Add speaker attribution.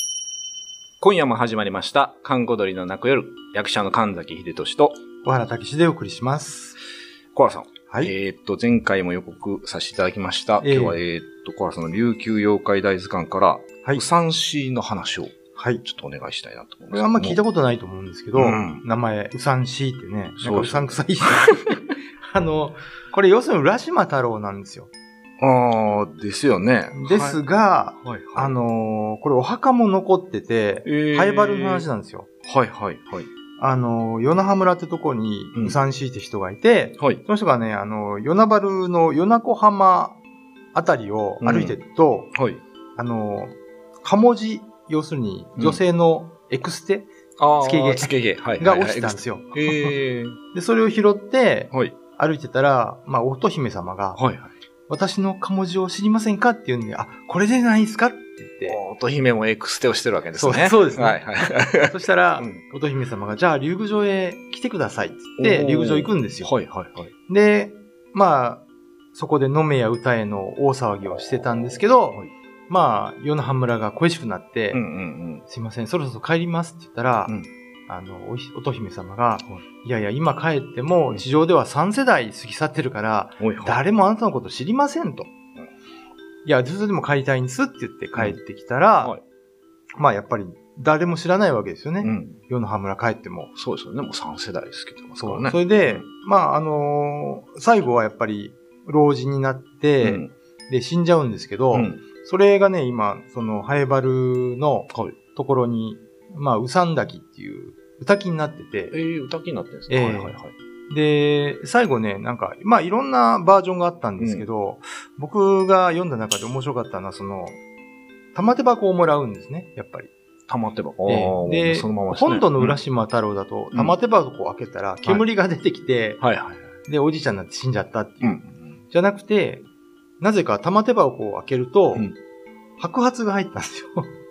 Speaker 1: 今夜も始まりました、韓国鳥の泣く夜、役者の神崎秀俊と、
Speaker 2: 小原武史でお送りします。
Speaker 1: コアさん。
Speaker 2: はい。
Speaker 1: えーっと、前回も予告させていただきました。
Speaker 2: ええ
Speaker 1: 今日は、えーっと、コアさんの琉球妖怪大図鑑から、
Speaker 2: は
Speaker 1: う
Speaker 2: い。
Speaker 1: さんしの話をちょ
Speaker 2: はい。
Speaker 1: っとお願いしたいなと思い
Speaker 2: こ
Speaker 1: ます。
Speaker 2: れあんま聞いた
Speaker 1: こ
Speaker 2: ことないと思うんですけど、
Speaker 1: うん
Speaker 2: 名前、うさんしーってね、なん
Speaker 1: そ
Speaker 2: か
Speaker 1: う
Speaker 2: う
Speaker 1: そ
Speaker 2: さ
Speaker 1: うん
Speaker 2: くさいし。 あの、これ要するに浦島太郎なんですよ。
Speaker 1: とあー、ですよね。
Speaker 2: ですが、
Speaker 1: はい、はい、
Speaker 2: あ、のーこれお墓も残ってて、ハイバルの話
Speaker 1: だ。
Speaker 2: なんですよ。
Speaker 1: はい、はい、はい。
Speaker 2: あのー、与那覇村ってとこに
Speaker 1: うん
Speaker 2: うさんしーって人がいて、
Speaker 1: はい。
Speaker 2: その人がね、あのー、与那原の与那子浜あたりを歩いてると、
Speaker 1: はい。
Speaker 2: あのー、かもじ、要するに女性のエクステ
Speaker 1: あー
Speaker 2: つけ毛
Speaker 1: つけ毛。はい。
Speaker 2: が落ちたんですよ。
Speaker 1: はいはいえ
Speaker 2: で、それを拾って
Speaker 1: ー、はい。
Speaker 2: 歩いてたら、まあ、乙姫様が、
Speaker 1: はい、はい。
Speaker 2: 私のかもじを知りませんかって言うんで、あ、これでないですかって言っ
Speaker 1: 乙姫もエクステをしてるわけですね。
Speaker 2: そうそうですね
Speaker 1: はい、はい。
Speaker 2: て、そしたら、
Speaker 1: うん
Speaker 2: 乙姫様が、じゃあ、竜宮城へ来てくださいって言って、
Speaker 1: おー
Speaker 2: 竜宮城行くんですよ。
Speaker 1: はい、はい、はい。
Speaker 2: で、まあ、そこで飲めや歌への大騒ぎをしてたんですけど、
Speaker 1: はい
Speaker 2: まあ、世の葉村が恋しくなって、
Speaker 1: うん、うん、
Speaker 2: すいません、そろそろ帰りますって言ったら、
Speaker 1: うん
Speaker 2: あの、おひ乙姫様が、、
Speaker 1: はい
Speaker 2: やいや、今帰っても、地上では3世代過ぎ去ってるから、
Speaker 1: うん。はい、はい。
Speaker 2: 誰もあなたのこと知りませんと。いや、ずっとでも帰りたいんですって言って帰ってきたら、
Speaker 1: はい
Speaker 2: まあやっぱり誰も知らないわけですよね。
Speaker 1: うん。
Speaker 2: 世の葉村帰っても。
Speaker 1: そうですよね。もう3世代ですけども、
Speaker 2: そう。
Speaker 1: ね。
Speaker 2: それで、まああのー最後はやっぱり老人になって、
Speaker 1: うん
Speaker 2: で死んじゃうんですけど、
Speaker 1: うん
Speaker 2: それがね、今、そのハエバルの
Speaker 1: はい。
Speaker 2: ところに、まあウサンダキっていう歌きになって
Speaker 1: え
Speaker 2: て、
Speaker 1: ー、歌気になってるんです
Speaker 2: え
Speaker 1: ね。は
Speaker 2: え
Speaker 1: い、はい、はい。
Speaker 2: で、最後ね、なんか、まあいろんなバージョンがあったんですけど、僕が読んだ中で面白かったのは、その、玉手箱をもらうんですね、やっぱり。
Speaker 1: 溜まってば。あー
Speaker 2: で、で
Speaker 1: そのままですね
Speaker 2: 本土の浦島太郎だと、
Speaker 1: うん
Speaker 2: 玉手箱を開けたら煙が出てきて、
Speaker 1: うんはい、はい、はい。
Speaker 2: で、おじいちゃんになって死んじゃったって
Speaker 1: う
Speaker 2: いう。
Speaker 1: ん。
Speaker 2: じゃなくて、なぜか玉手箱を開けると、
Speaker 1: うん
Speaker 2: 白髪が入ったんですよ。